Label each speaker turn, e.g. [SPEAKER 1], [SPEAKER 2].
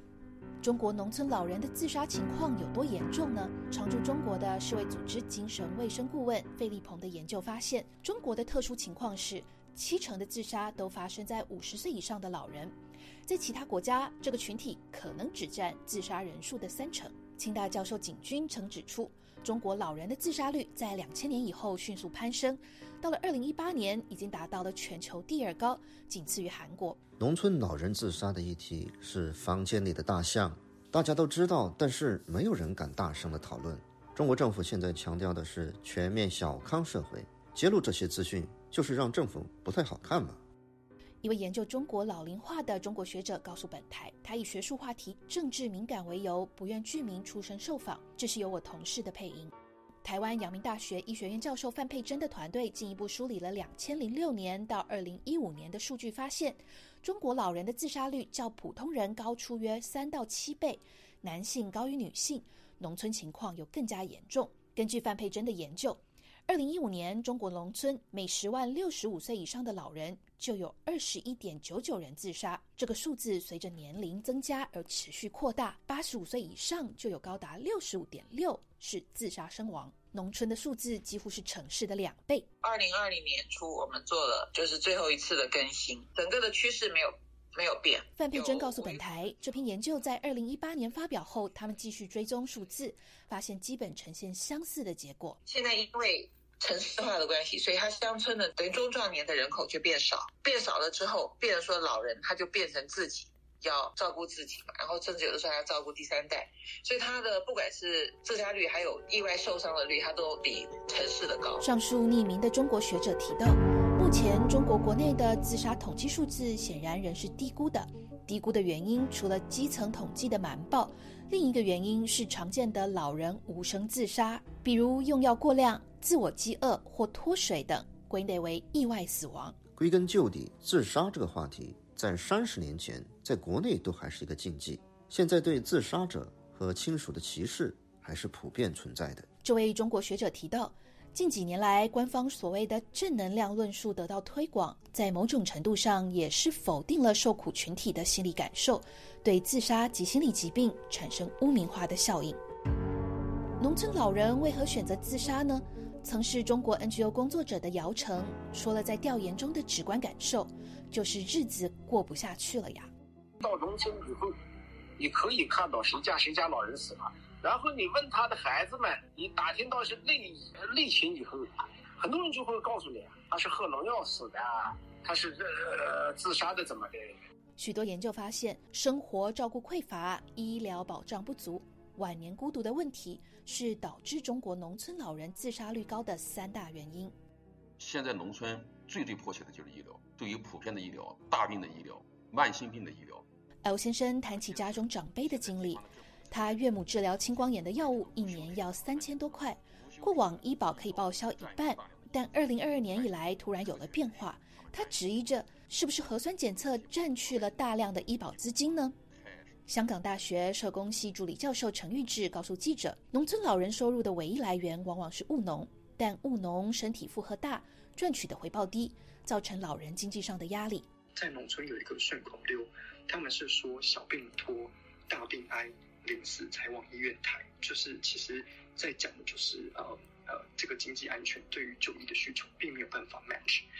[SPEAKER 1] 中国农村老人的自杀情况有多严重呢？常驻中国的世卫组织精神卫生顾问费利鹏的研究发现，中国的特殊情况是七成的自杀都发生在五十岁以上的老人。在其他国家，这个群体可能只占自杀人数的三成。清大教授景军曾指出，中国老人的自杀率在两千年以后迅速攀升，到了二零一八年已经达到了全球第二高，仅次于韩国。
[SPEAKER 2] 农村老人自杀的议题是房间里的大象，大家都知道，但是没有人敢大声的讨论。中国政府现在强调的是全面小康社会，揭露这些资讯就是让政府不太好看嘛。
[SPEAKER 1] 一位研究中国老龄化的中国学者告诉本台，他以学术话题政治敏感为由，不愿具名出声受访。这是由我同事的配音。台湾阳明大学医学院教授范佩珍的团队进一步梳理了两千零六年到二零一五年的数据，发现中国老人的自杀率较普通人高出约三到七倍，男性高于女性，农村情况又更加严重。根据范佩珍的研究。二零一五年，中国农村每十万六十五岁以上的老人就有二十一点九九人自杀。这个数字随着年龄增加而持续扩大，八十五岁以上就有高达六十五点六是自杀身亡。农村的数字几乎是城市的两倍。
[SPEAKER 3] 二零二零年初，我们做了就是最后一次的更新，整个的趋势没有没有变。
[SPEAKER 1] 范佩珍告诉本台，这篇研究在二零一八年发表后，他们继续追踪数字，发现基本呈现相似的结果。
[SPEAKER 3] 现在因为城市化的关系，所以它乡村的等于中壮年的人口就变少，变少了之后，变成说老人他就变成自己要照顾自己嘛，然后甚至有的时候还要照顾第三代，所以他的不管是自杀率还有意外受伤的率，他都比城市的高。
[SPEAKER 1] 上述匿名的中国学者提到，目前中国国内的自杀统计数字显然仍是低估的。低估的原因除了基层统计的瞒报，另一个原因是常见的老人无声自杀，比如用药过量。自我饥饿或脱水等，归类为意外死亡。
[SPEAKER 2] 归根究底，自杀这个话题在三十年前在国内都还是一个禁忌，现在对自杀者和亲属的歧视还是普遍存在的。
[SPEAKER 1] 这位中国学者提到，近几年来，官方所谓的正能量论述得到推广，在某种程度上也是否定了受苦群体的心理感受，对自杀及心理疾病产生污名化的效应。农村老人为何选择自杀呢？曾是中国 NGO 工作者的姚成说了，在调研中的直观感受就是日子过不下去了呀。
[SPEAKER 4] 到农村以后，你可以看到谁家谁家老人死了，然后你问他的孩子们，你打听到是内内情以后，很多人就会告诉你，他是喝农药死的，他是呃自杀的，怎么的？
[SPEAKER 1] 许多研究发现，生活照顾匮乏，医疗保障不足。晚年孤独的问题是导致中国农村老人自杀率高的三大原因。
[SPEAKER 5] 现在农村最最迫切的就是医疗，对于普遍的医疗、大病的医疗、慢性病的医疗。
[SPEAKER 1] L 先生谈起家中长辈的经历，他岳母治疗青光眼的药物一年要三千多块，过往医保可以报销一半，但二零二二年以来突然有了变化，他质疑着是不是核酸检测占去了大量的医保资金呢？香港大学社工系助理教授陈玉志告诉记者：“农村老人收入的唯一来源往往是务农，但务农身体负荷大，赚取的回报低，造成老人经济上的压力。
[SPEAKER 6] 在农村有一个顺口溜，他们是说小病拖，大病挨，临死才往医院抬，就是其实在讲的就是呃呃这个经济安全对于就医的需求并没有办法 match。”